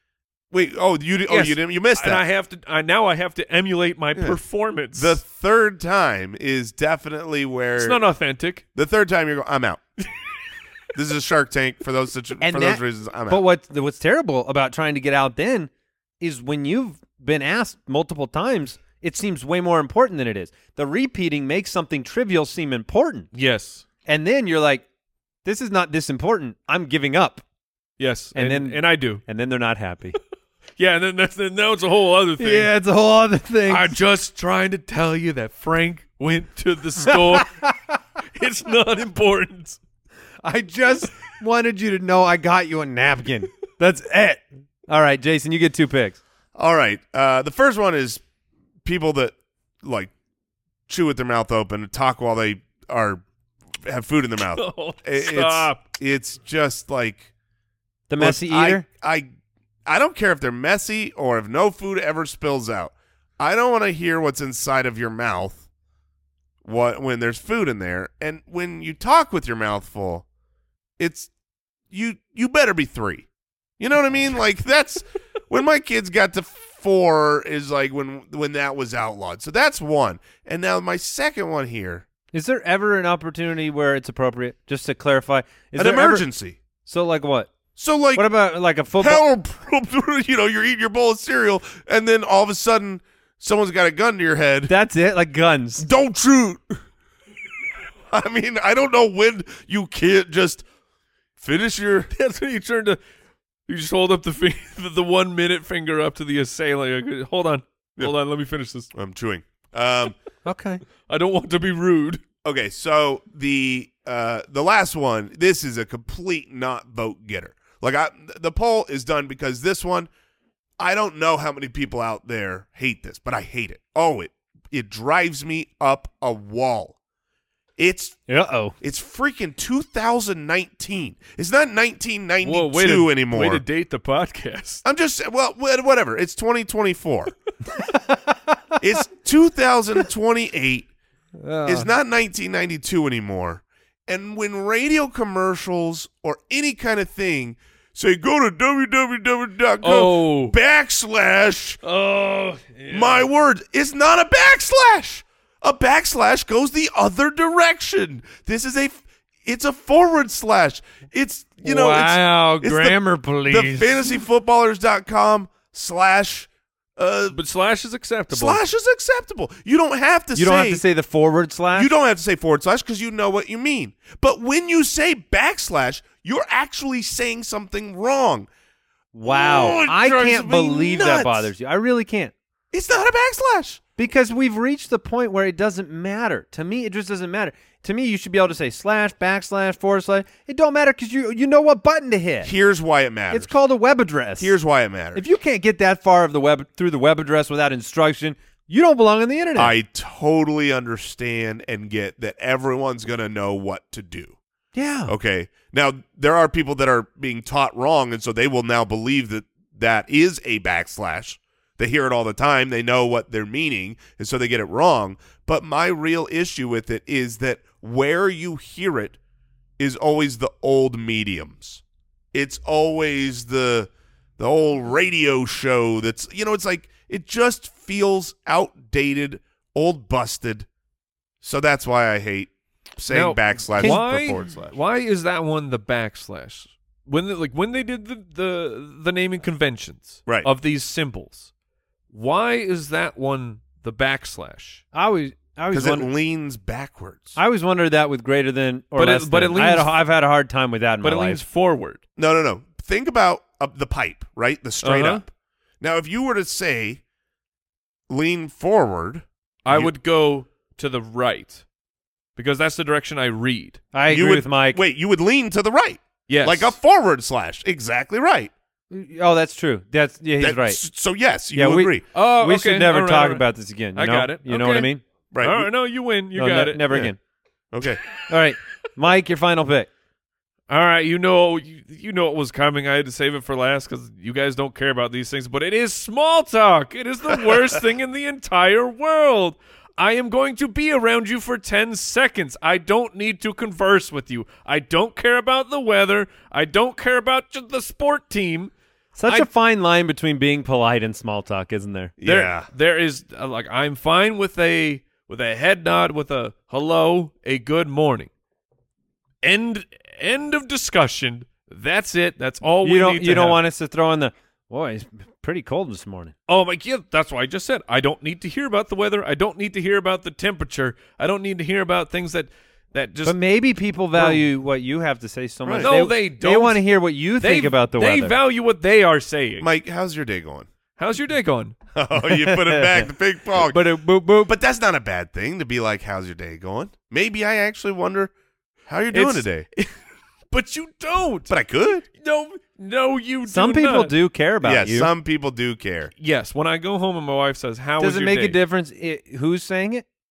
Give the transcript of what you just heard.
wait, oh, you, di- oh, Yes. you didn't, you missed And I that. have to I, now. I have to emulate my performance. The third time is definitely where it's not authentic. the third time you're going, I'm out. this is a Shark Tank for those situ- And for that- those reasons. I'm But out. what what's terrible about trying to get out then is when you've been asked multiple times, it seems way more important than it is. The repeating makes something trivial seem important, Yes. and then you're like, "This is not this important. I'm giving up." Yes. And and then- and I do. And then they're not happy. Yeah. And then that's then now it's a whole other thing. it's a whole other thing. I'm just trying to tell you that Frank went to the store. it's not important. I just wanted you to know I got you a napkin. That's it. All right, Jason, you get two picks. All right, uh, the first one is people that like chew with their mouth open, talk while they are have food in their mouth. Oh, I- it's- stop. It's, just like The look, messy I- eater. I, I don't care if they're messy or if no food ever spills out. I don't want to hear what's inside of your mouth. What when there's food in there, and when you talk with your mouth full, it's you you better be three. You know what I mean? Like that's when my kids got to four is like when when that was outlawed. So that's one. And now my second one here, Is there ever an opportunity where it's appropriate? Just to clarify, is an there ever- emergency. so, like what? so like what about like a football? How you know you're eating your bowl of cereal and then all of a sudden someone's got a gun to your head. That's it. Like guns. Don't shoot. I mean, I don't know when you can't just finish your. That's when you turn to. You just hold up the fi- the one minute finger up to the assailant. Like, Hold on, hold on. Let me finish this. I'm chewing. Um, Okay. I don't want to be rude. okay, so the uh, the last one. This is a complete not vote getter. Like I, the poll is done because this one. I don't know how many people out there hate this, but I hate it. Oh, it it drives me up a wall. It's Uh oh. It's freaking 2019. It's not 1992 Whoa, way to, anymore. Way to date the podcast. I'm just well, wh- whatever. It's 2024. it's 2028. it's not 1992 anymore. And when radio commercials or any kind of thing say go to www.com Oh. backslash Oh, yeah. my word, it's not a backslash. A backslash goes the other direction. This is a, f- it's a forward slash. It's you know, Wow, it's, it's grammar the, police. The fantasyfootballers.com slash uh but slash is acceptable. slash is acceptable. You don't have to. You say, don't have to say the forward slash. you don't have to say forward slash because you know what you mean. But when you say backslash, you're actually saying something wrong. Wow. Oh, it I drives can't me believe nuts. that bothers you. I really can't. It's not a backslash. Because we've reached the point where it doesn't matter. To me, it just doesn't matter. To me, you should be able to say slash, backslash, forward slash. It don't matter because you you know what button to hit. Here's why it matters. It's called a web address. Here's why it matters. if you can't get that far of the web through the web address without instruction, you don't belong on the internet. I totally understand and get that everyone's going to know what to do. yeah. Okay. Now, there are people that are being taught wrong, and so they will now believe that that is a backslash. They hear it all the time. They know what they're meaning, and so they get it wrong. But my real issue with it is that where you hear it is always the old mediums. It's always the the old radio show that's you know it's like it just feels outdated, old busted. So that's why I hate saying Now, backslash why, or forward slash. Why is that one the backslash? When the, like when they did the, the the naming conventions Right. of these symbols, why is that one the backslash? I always I always Because it wonder- leans backwards. I always wondered that with greater than or But it- less but than. it I had a, leans- I've had a hard time with that in But my it life. leans forward. no, no, no. Think about uh, the pipe, right? The straight Uh-huh. up. Now, if you were to say lean forward, I You- would go to the right because that's the direction I read. I agree you would, with Mike. Wait, you would lean to the right. Yes. Like a forward slash. Exactly right. Oh, that's true. That's yeah, he's That's- right. So, yes, you yeah, we, agree. Oh, we okay. should never All right, talk all right. about this again. You I know? got it. You know what I Okay. mean? right. All we- right, no, you win. You Oh, No, got ne- it. Never Yeah. again. Okay. All right, Mike, your final pick. All right, you know, you, you know it was coming. I had to save it for last because you guys don't care about these things. But it is small talk. It is the worst thing in the entire world. I am going to be around you for ten seconds. I don't need to converse with you. I don't care about the weather. I don't care about ju- the sport team. Such I- a fine line between being polite and small talk, isn't there? There, Yeah. there is uh, like I'm fine with a with a head nod, with a hello, a good morning. End end of discussion. That's it. That's all you Oh, we don't. need. You don't want us to throw in the. Boy, it's pretty cold this morning. Oh my god, that's what I just said. I don't need to hear about the weather. I don't need to hear about the temperature. I don't need to hear about things that that just but maybe people value what you have to say so much. Right. No, they They don't. want to hear what you they, think about the they weather. value what they are saying. Mike, how's your day going? How's your day going? Oh, you put it back, the ping pong. but uh, it, boop boop. but that's not a bad thing to be like, how's your day going? Maybe I actually wonder how you're doing It's- today. But you don't. But I could. no, No, you. Some do people not. do care about yeah, you. some people do care. Yes, when I go home and my wife says, "How was Does it your make day?" a difference i who's saying it?